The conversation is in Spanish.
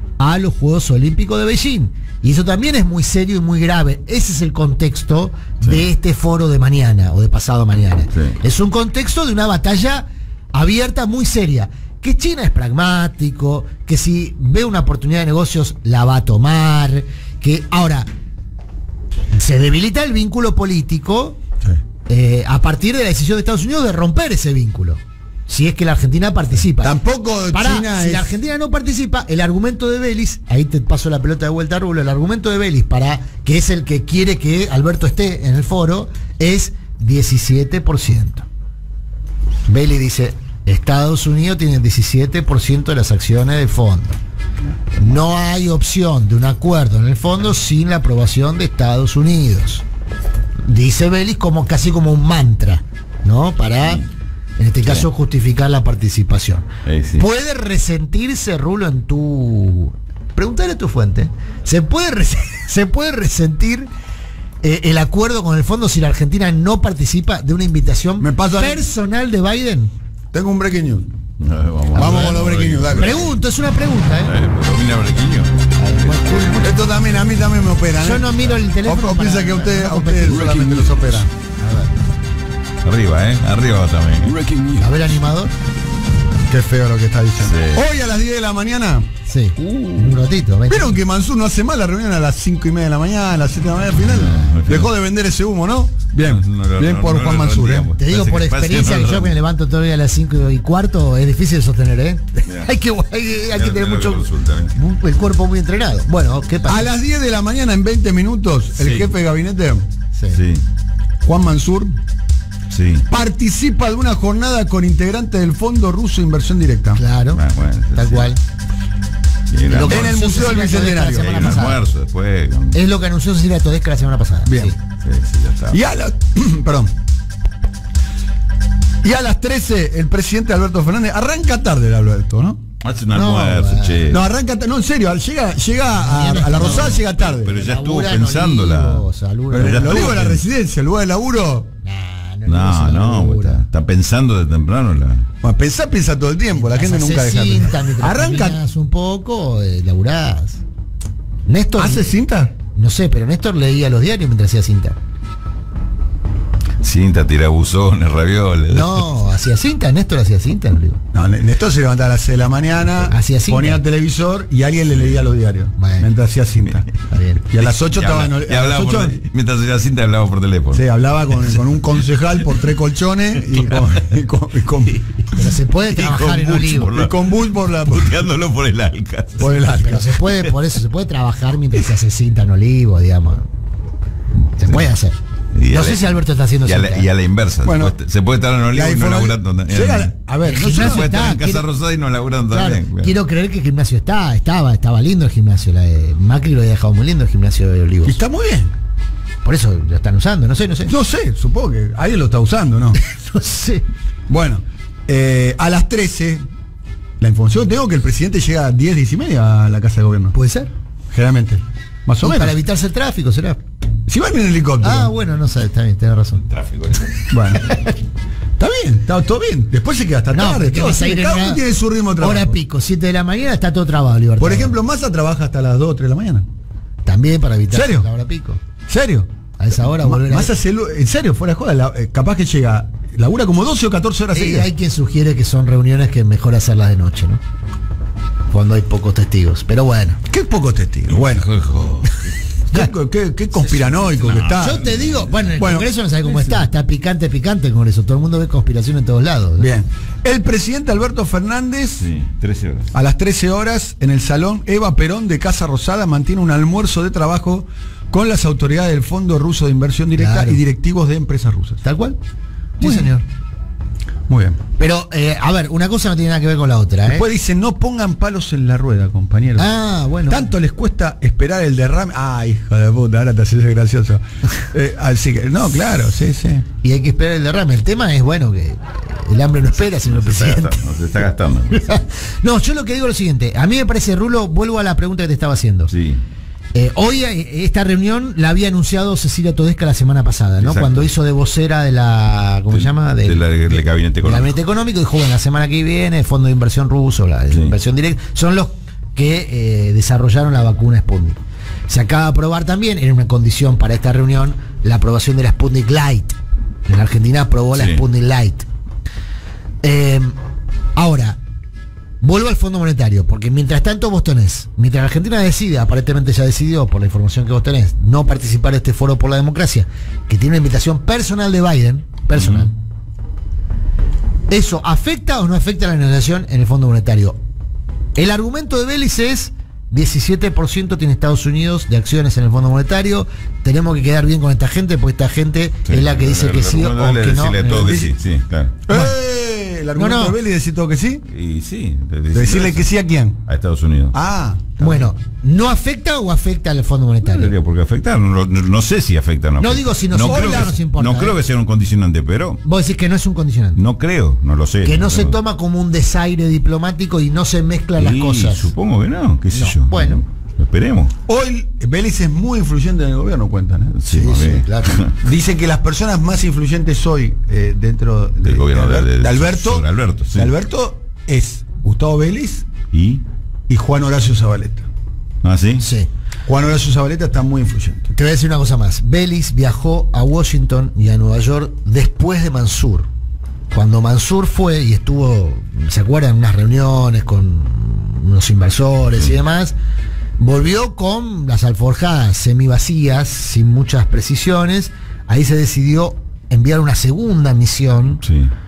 a los Juegos Olímpicos de Beijing. Y eso también es muy serio y muy grave. Ese es el contexto de este foro de mañana o de pasado mañana. Sí. Es un contexto de una batalla abierta muy seria. Que China es pragmático, que si ve una oportunidad de negocios la va a tomar, que ahora se debilita el vínculo político Sí. eh, a partir de la decisión de Estados Unidos de romper ese vínculo. Si es que la Argentina participa. Tampoco Pará, China si es- la Argentina no participa, el argumento de Vélez, ahí te paso la pelota de vuelta a Rulo, el argumento de Vélez para que es el que quiere que Alberto esté en el foro es 17%. Vélez dice, Estados Unidos tiene 17% de las acciones del fondo. No hay opción de un acuerdo en el fondo sin la aprobación de Estados Unidos. Dice Vélez como casi como un mantra, ¿no? Para, en este caso, justificar la participación. Eh, sí. ¿Puede resentirse, Rulo, en tu... Preguntarle a tu fuente. ¿Se puede, res- ¿se puede resentir eh, el acuerdo con el fondo si la Argentina no participa de una invitación Me paso a- personal de Biden? Tengo un breaking news. No, vamos, Vamos con los breaking news, dale. Pregunto, es una pregunta, ¿eh? Eh, ¿Domina breaking news? Esto también, a mí también me operan. Yo ¿eh? no miro el teléfono O, o piensa que a usted, a usted solamente los operan. Arriba, ¿eh? Arriba también. A ver, animador. Qué feo lo que está diciendo. Sí. Hoy a las 10 de la mañana. Sí. En un ratito. ven. ¿Vieron que Mansur no hace mal la reunión a las 5 y media de la mañana, a las 7 de la mañana al final? No, final. Dejó de vender ese humo, ¿no? Bien, No, no, bien no, por no Juan Mansur, ¿eh? Te digo por experiencia no que yo me levanto todavía a las 5 y cuarto, es difícil sostener, ¿eh? hay, que, hay, que- hay que Ya, tener mucho. ¿eh? El cuerpo muy entrenado. Bueno, ¿qué pasa? A las 10 de la mañana, en 20 minutos, el Sí. jefe de gabinete, Sí. Sí, Juan Mansur, sí. participa de una jornada con integrantes del Fondo Ruso de Inversión Directa. Claro. Ah, bueno, tal sí. cual. El que En el Museo del Bicentenario. Pasada. almuerzo después. con- Es lo que anunció Cecilia Todesca la semana pasada. Bien. Sí. Sí, sí, ya está. Y a las. perdón. Y a las 13, el presidente Alberto Fernández. Arranca tarde el Alberto, ¿no? Hace un No, almuerzo, che. No, arranca No, en serio, al- llega, llega a, a la Rosada, llega tarde. Pero ya estuvo en pensándola. Pero ya lo digo en la residencia, el lugar de laburo. Nah, no, No, está, está pensando de temprano la. Bueno, pensá, piensa todo el tiempo, la gente nunca deja. de cinta, Arranca. un poco, eh, laburás. Néstor. ¿Hace cinta? No sé, pero Néstor leía los diarios mientras hacía cinta. Cinta, tira buzones, ravioles. No, hacía cinta, Néstor hacía cinta, no. No, Néstor se levantaba a las 6 de la mañana, Hacía cinta. ponía el televisor y alguien le leía los diarios. Bueno. Mientras hacía cinta. Está bien. Y a las 8 Y estaba habla- en- y a las hablaba por 8 te- mientras hacía cinta hablaba por teléfono. Sí, hablaba con, con un concejal por tres colchones y con, y con, y con, Pero se puede trabajar en Olivo. por la- y con Bush por la Puteándolo por el Alcas. por el arca. Pero se puede, por eso, se puede trabajar mientras se hace cinta en Olivo, digamos. Se puede hacer. Y No sé la- si Alberto está haciendo y a, la, cinta. y a la inversa. Bueno, se, puede, estar en Olivo La y no laburando. la- a ver, no se puede estar en Casa quiero- Rosada y no laburando Claro, también. claro. quiero creer que el gimnasio está, estaba, estaba lindo el gimnasio. La de Macri lo había dejado muy lindo el gimnasio de Olivos. Y está muy bien. Por eso lo están usando, no sé, no sé. No sé, supongo que alguien lo está usando, ¿no? No sé. Bueno, eh, a las 13, la información tengo que el presidente llega a 10, 10 y media a la casa de gobierno. ¿Puede ser? Generalmente. Más o menos. para evitarse el tráfico, será. Si van en helicóptero. Ah, bueno, no sé, está bien, tenés razón. Tráfico. Bueno. está bien, está todo bien. Después se queda hasta No, tarde. todo a ir cada uno tiene su ritmo de trabajo. Hora pico, 7 de la mañana, está todo trabado, Libertad. Por ejemplo, Massa trabaja hasta las 2 o 3 de la mañana. También para evitar ¿Serio? la hora pico. ¿Serio? A esa hora Ma- volver a... Massa se lo- en serio, fuera de joda, la- eh, capaz que llega, labura como 12 o 14 horas Eh, seguidas. hay quien sugiere que son reuniones que mejor hacerlas de noche, ¿no? Cuando hay pocos testigos. Pero bueno. Qué poco testigo. Bueno, Qué, qué- qué conspiranoico que está. Yo te digo, bueno, el Bueno, Congreso no sabe cómo está, está picante, picante el Congreso. Todo el mundo ve conspiración en todos lados. ¿no? Bien. El presidente Alberto Fernández, Sí, 13 horas. a las 13 horas, en el salón Eva Perón de Casa Rosada, mantiene un almuerzo de trabajo con las autoridades del Fondo Ruso de Inversión Directa Claro. y directivos de empresas rusas. ¿Tal cual? Sí, Muy bien. Muy bien. Pero, eh, a ver, una cosa no tiene nada que ver con la otra, ¿eh? Después dice, no pongan palos en la rueda, compañeros. Ah, bueno. Tanto les cuesta esperar el derrame. Ah, hijo de puta, ahora te haces gracioso. Eh, así que, no, claro, sí, sí. Y hay que esperar el derrame. El tema es, bueno, que el hambre no espera, señor Se está presidente. gastando, se está gastando. no, yo lo que digo es lo siguiente. A mí me parece, Rulo, vuelvo a la pregunta que te estaba haciendo. Sí. Eh, hoy eh, esta reunión la había anunciado Cecilia Todesca la semana pasada, ¿no? Exacto. Cuando hizo de vocera de la, ¿cómo se llama? de la- del de- gabinete económico. gabinete económico. Dijo, bueno, la semana que viene, el Fondo de Inversión Ruso, la Sí. inversión directa, son los que eh, desarrollaron la vacuna Sputnik. Se acaba de aprobar también, era una condición para esta reunión, la aprobación de la Sputnik Light. En Argentina aprobó la. Sputnik Light. Eh, ahora, vuelvo al Fondo Monetario, porque mientras tanto vos tenés, mientras Argentina decide, aparentemente ya decidió, por la información que vos tenés, no participar de este foro por la democracia, que tiene una invitación personal de Biden, personal. ¿Eso afecta o no afecta a la negociación en el Fondo Monetario? El argumento de Vélez es 17% tiene Estados Unidos de acciones en el Fondo Monetario. Tenemos que quedar bien con esta gente, porque esta gente es la que dice que sí o que no. Decirle todo que sí, sí, claro. Eh, el argumento No, no. de Beli decir todo que sí. Y sí. de- De decirle que sí a quién. A Estados Unidos. Ah, Bueno, ¿no afecta o afecta al Fondo No Monetario? tendría por qué afectar. No, no- no sé si afecta o no. No afecta. digo si nos importa creo que- nos importa, No creo eh. que sea un condicionante, pero Vos decís que no es un condicionante. no creo, no lo sé. que no se toma como un desaire diplomático y no se mezclan las cosas. Supongo que no, qué sé No, yo. bueno. Esperemos. hoy Vélez es muy influyente en el gobierno, cuentan. ¿eh? Sí, Sí, claro. Dicen que las personas más influyentes hoy eh, dentro de- Del gobierno de- de- de Alberto, Alberto, sí. de Alberto es Gustavo Vélez ¿Y? Y Juan Horacio Zabaleta. ¿Ah, sí? Sí. Juan Horacio Zabaleta está muy influyente. Te voy a decir una cosa más. Belis viajó a Washington y a Nueva York después de Mansur. Cuando Mansur fue y estuvo, ¿se acuerdan? Unas reuniones con unos inversores y demás, volvió con las alforjadas semivacías, sin muchas precisiones. Ahí se decidió enviar una segunda misión. Sí.